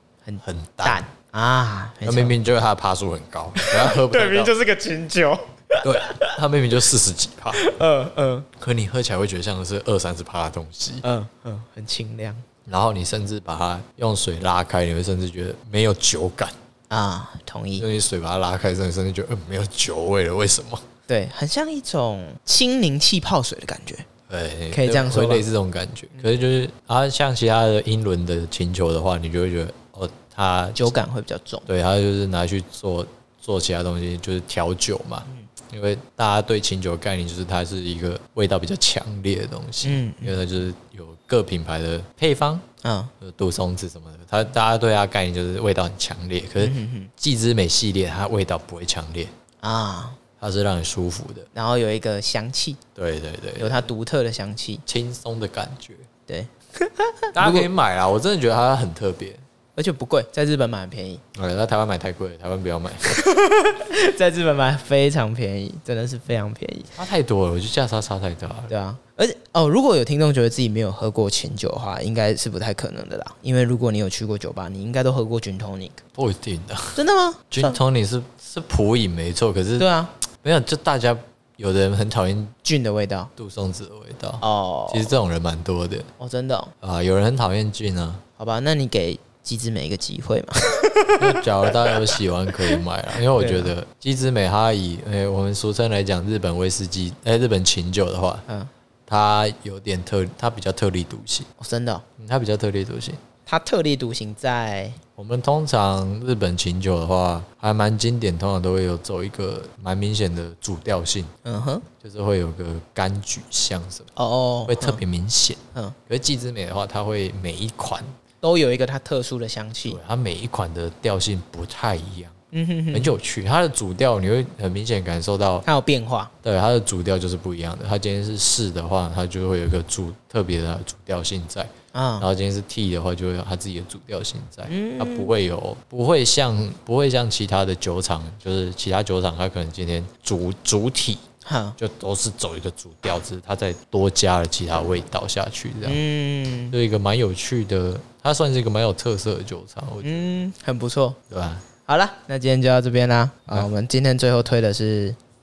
很很淡，淡啊，没那错明明就是它的趴数很 高，可它喝不太到，是个清酒，对，它明明就四十几趴，嗯嗯可你喝起来会觉得像是二三十趴的东西，嗯嗯，很清亮然后你甚至把它用水拉开，你会甚至觉得没有酒感，啊，同意用，你水把它拉开，甚至甚至觉得嗯没有酒味了，为什么？ 对，很像一种清凝气泡水的感觉，对，可以这样说吧会类似这种感觉。可是就是啊，像其他的英伦的琴球的话，你就会觉得哦，它酒感会比较重，对，它就是拿去做做其他东西，就是调酒嘛。嗯因为大家对清酒的概念就是它是一个味道比较强烈的东西，嗯因为它就是有各品牌的配方，啊，呃杜松子什么的，它大家对它的概念就是味道很强烈。可是嗯季之美系列它味道不会强烈，啊，它是让你舒服的，然后有一个香气，对对对，有它独特的香气，轻松的感觉。对，大家可以买啦，我真的觉得它很特别。而且不贵，在日本买很便宜， 哎，那台湾买太贵了，台湾不要买， 在日本买非常便宜，真的是非常便宜，差太多了，我觉得价差差太大了。对啊。而且哦，如果有听众觉得自己没有喝过清酒的话，应该是不太可能的啦。因为如果你有去过酒吧，你应该都喝过 gin tonic，不一定的真的吗？ ，gin tonic 是是普饮没错，可是对啊，没有，就大家有的人很讨厌 gin 的味道杜松子的味道，哦其实这种人蛮多的哦，真的、哦，啊。有人很讨厌 gin 啊，好吧，那你给鸡之美一个机会嘛？ 就假如大家有喜欢可以买啊啦，因为我啊觉得鸡之美它以诶、我们俗称来讲日本威士忌诶、日本琴酒的话，嗯，它有点特，它比较特立独行，哦、真的哦、嗯它比较特立独行。它特立独行在我们通常日本琴酒的话，还蛮经典，通常都会有走一个蛮明显的主调性，嗯哼就是会有个柑橘香什么，哦哦，会特别明显。嗯嗯可是季之美的话，它会每一款，都有一个它特殊的香对气，它每一款的调性不太一样，嗯哼哼，很有趣。它的主调你会很明显感受到，它有变化，对它的主调就是不一样的。它今天是四的话，它就会有一个主特别的主调性在；啊然、后今天是 T 的话，就会有它自己的主调性在。嗯它不会有，不会像不会像其他的酒厂，就是其他酒厂，它可能今天主主体好，就都是走一个主调，只是它再多加了其他味道下去这样。嗯就一个蛮有趣的，它算是一个蛮有特色的酒厂，我觉得，啊嗯，很不错。对吧好了，那今天就到这边啦。啊，嗯我们今天最后推的是